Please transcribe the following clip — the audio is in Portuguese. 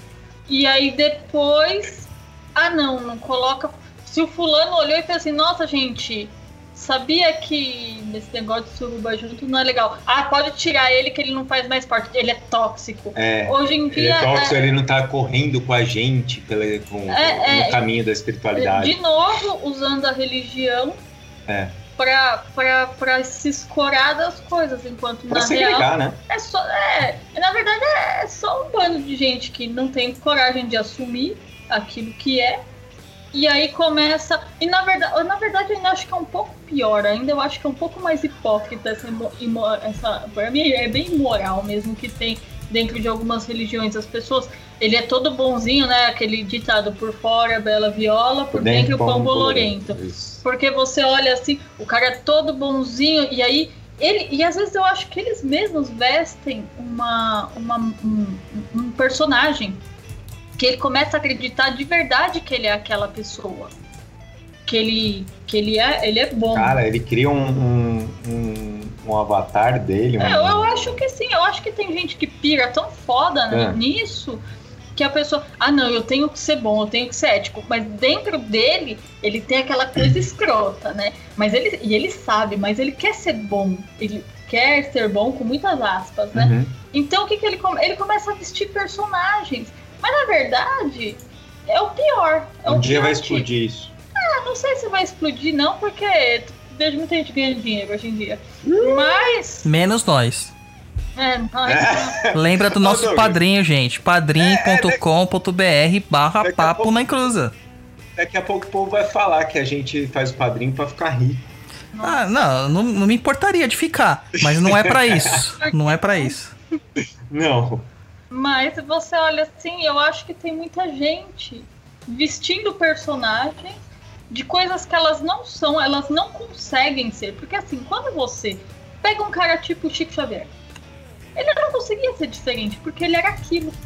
e aí depois, ah não, não coloca. Se o fulano olhou e fez assim, nossa gente, sabia que nesse negócio de suruba junto não é legal. Ah, pode tirar ele que ele não faz mais parte, ele é tóxico. é, Hoje em ele dia. é tóxico, é- ele não tá correndo com a gente pela, com, É, no é. caminho da espiritualidade. De novo, usando a religião É. pra se escorar das coisas, enquanto Pra na real né? é só. É, na verdade, é só um bando de gente que não tem coragem de assumir aquilo que é. E aí começa. E na verdade, na verdade, eu ainda acho que é um pouco pior, ainda eu acho que é um pouco mais hipócrita essa, essa. Pra mim é bem imoral mesmo que tem dentro de algumas religiões as pessoas. Ele é todo bonzinho, né? Aquele ditado por fora, bela viola, por, dentro, pão bolorento. Porque você olha assim, o cara é todo bonzinho, e aí ele. E às vezes eu acho que eles mesmos vestem uma, uma, um, um personagem. Que ele começa a acreditar de verdade que ele é aquela pessoa. Que ele, que ele, é, ele é bom. Cara, ele cria um, um, um, um avatar dele. É, eu, eu acho que sim, eu acho que tem gente que pira tão foda né, É. nisso que a pessoa, ah não, eu tenho que ser bom, eu tenho que ser ético, mas dentro dele ele tem aquela coisa escrota, né? Mas ele e ele sabe, mas ele quer ser bom, ele quer ser bom com muitas aspas, né? Uhum. Então o que que ele come- ele começa a vestir personagens, mas na verdade é o pior. É Um o dia vai tipo. explodir isso. Ah, não sei se vai explodir não, porque vejo muita gente ganhando dinheiro hoje em dia. Mas Menos nós. é, mas, Lembra do nosso padrinho, gente. padrim.com.br barra papo pouco- na encruza. Daqui a pouco o povo vai falar que a gente faz o padrinho pra ficar rico. Ah, não, não, não me importaria de ficar. Mas não é pra isso. Não é pra isso. Não. mas você olha assim, eu acho que tem muita gente vestindo personagens de coisas que elas não são, elas não conseguem ser. Porque assim, quando você pega um cara tipo Chico Xavier, ele não conseguia ser diferente, porque ele era aquilo.